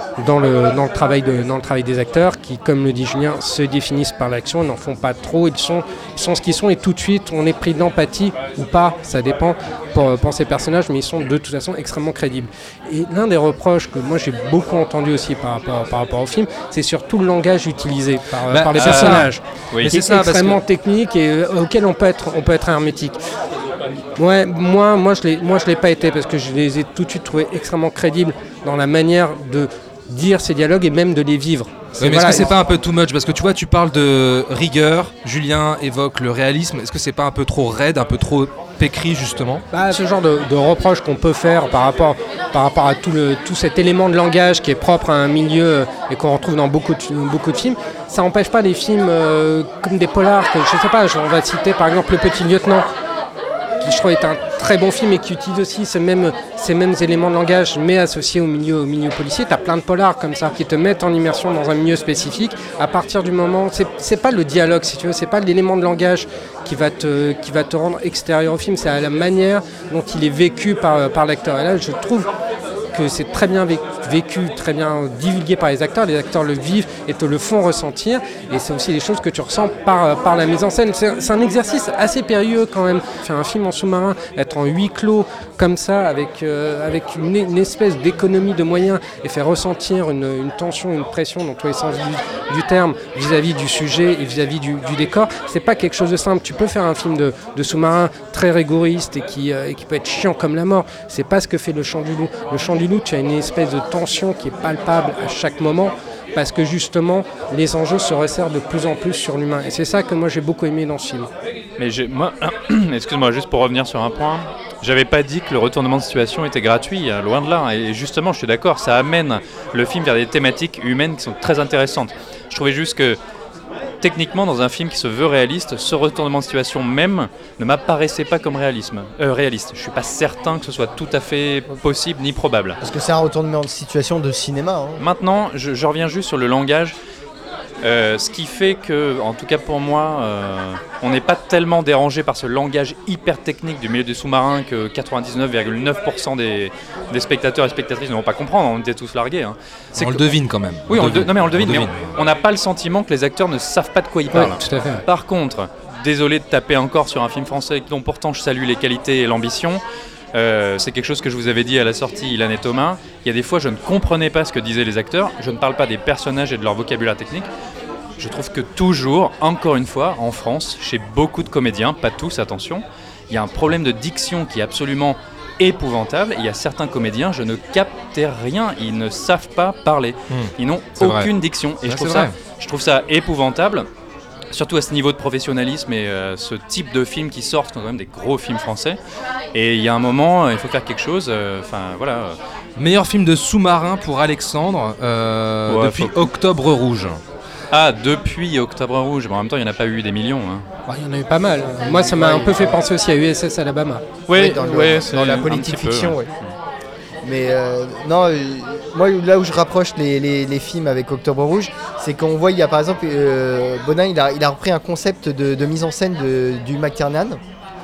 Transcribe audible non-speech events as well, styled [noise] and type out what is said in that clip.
dans le, dans, le travail de, dans le travail des acteurs qui, comme le dit Julien, se définissent par l'action, ils n'en font pas trop, ils sont, ils sont ce qu'ils sont et tout de suite on est pris d'empathie ou pas, ça dépend pour, pour ces personnages, mais ils sont de toute façon extrêmement crédibles. Et l'un des reproches que moi j'ai beaucoup entendu aussi par rapport, par rapport au film, c'est surtout le langage utilisé par, Bah, par les euh, personnages, Oui. C'est extrêmement que- technique et euh, auquel on peut être, on peut être hermétique. Ouais, moi, moi je l'ai, moi je l'ai pas été parce que je les ai tout de suite trouvés extrêmement crédibles dans la manière de dire ces dialogues et même de les vivre. Oui, mais Voilà, est-ce que c'est pas un peu too much? Parce que tu vois, tu parles de rigueur, Julien évoque le réalisme. Est-ce que c'est pas un peu trop raide, un peu trop pécrit justement? Bah, ce genre de, de reproche qu'on peut faire par rapport, par rapport à tout, le, tout cet élément de langage qui est propre à un milieu euh, et qu'on retrouve dans beaucoup de, beaucoup de films, ça n'empêche pas les films euh, comme des polars, que, je sais pas, on va citer par exemple Le Petit Lieutenant, qui je trouve est un très bon film et qui utilise aussi ces mêmes, ces mêmes éléments de langage mais associés au milieu, au milieu policier. Tu as plein de polars comme ça qui te mettent en immersion dans un milieu spécifique à partir du moment, c'est pas le dialogue si tu veux, c'est pas l'élément de langage qui va, te, qui va te rendre extérieur au film, c'est à la manière dont il est vécu par, par l'acteur. Et là je trouve que c'est très bien vé- vécu, très bien divulgué par les acteurs. Les acteurs le vivent et te le font ressentir. Et c'est aussi des choses que tu ressens par, par la mise en scène. C'est un exercice assez périlleux quand même. Faire un film en sous-marin, être en huis clos comme ça, avec, euh, une, espèce d'économie de moyens et faire ressentir une, tension, une pression dans tous les sens du, du terme vis-à-vis du sujet et vis-à-vis du, du décor, c'est pas quelque chose de simple. Tu peux faire un film de, sous-marin très rigoriste et qui, euh, et qui peut être chiant comme la mort. C'est pas ce que fait le chant du loup. Le du loup, tu as une espèce de tension qui est palpable à chaque moment parce que justement les enjeux se resserrent de plus en plus sur l'humain. Et c'est ça que moi j'ai beaucoup aimé dans ce film. Mais moi, [clears throat] excuse-moi, juste pour revenir sur un point, j'avais pas dit que le retournement de situation était gratuit, hein, loin de là. Et justement, je suis d'accord, ça amène le film vers des thématiques humaines qui sont très intéressantes. Je trouvais juste que techniquement, dans un film qui se veut réaliste, ce retournement de situation même ne m'apparaissait pas comme réalisme, euh, réaliste. Je suis pas certain que ce soit tout à fait possible ni probable. Parce que c'est un retournement de situation de cinéma. hein. Maintenant, je, je reviens juste sur le langage. Euh, ce qui fait que, en tout cas pour moi, euh, on n'est pas tellement dérangé par ce langage hyper technique du milieu du sous-marin que 99,9% des, des spectateurs et spectatrices ne vont pas comprendre. On était tous largués. hein. On que- le devine quand même. Oui, On on le le de- non, mais on le devine, On mais devine. on- on n'a pas le sentiment que les acteurs ne savent pas de quoi ils parlent. tout à fait. Par contre, désolé de taper encore sur un film français dont pourtant je salue les qualités et l'ambition. Euh, c'est quelque chose que je vous avais dit à la sortie, Ilan et Thomas. Il y a des fois, je ne comprenais pas ce que disaient les acteurs. Je ne parle pas des personnages et de leur vocabulaire technique. Je trouve que toujours, encore une fois, en France, chez beaucoup de comédiens, pas tous, attention, il y a un problème de diction qui est absolument épouvantable. Il y a certains comédiens, je ne captais rien. Ils ne savent pas parler. Hmm. Ils n'ont vrai. aucune diction. Et trouve ça je trouve ça épouvantable, surtout à ce niveau de professionnalisme et euh, ce type de films qui sortent quand même des gros films français. Et il y a un moment, euh, il faut faire quelque chose. euh, Enfin voilà. Meilleur film de sous-marin pour Alexandre euh, Ouais, depuis faut- Octobre Rouge. Ah, depuis Octobre Rouge, bon, en même temps, il n'y en a pas eu des millions. hein. Bah, Il y en a eu pas mal. Moi, ça m'a un peu fait penser aussi à USS Alabama. Oui, dans, le- ouais, dans c'est la politique peu, fiction, ouais. ouais. Mais euh, non, euh, moi là où je rapproche les, les- les films avec Octobre Rouge, c'est qu'on voit, il y a par exemple, euh, Bonin, il a, il a repris un concept de, de mise en scène de, du McTiernan,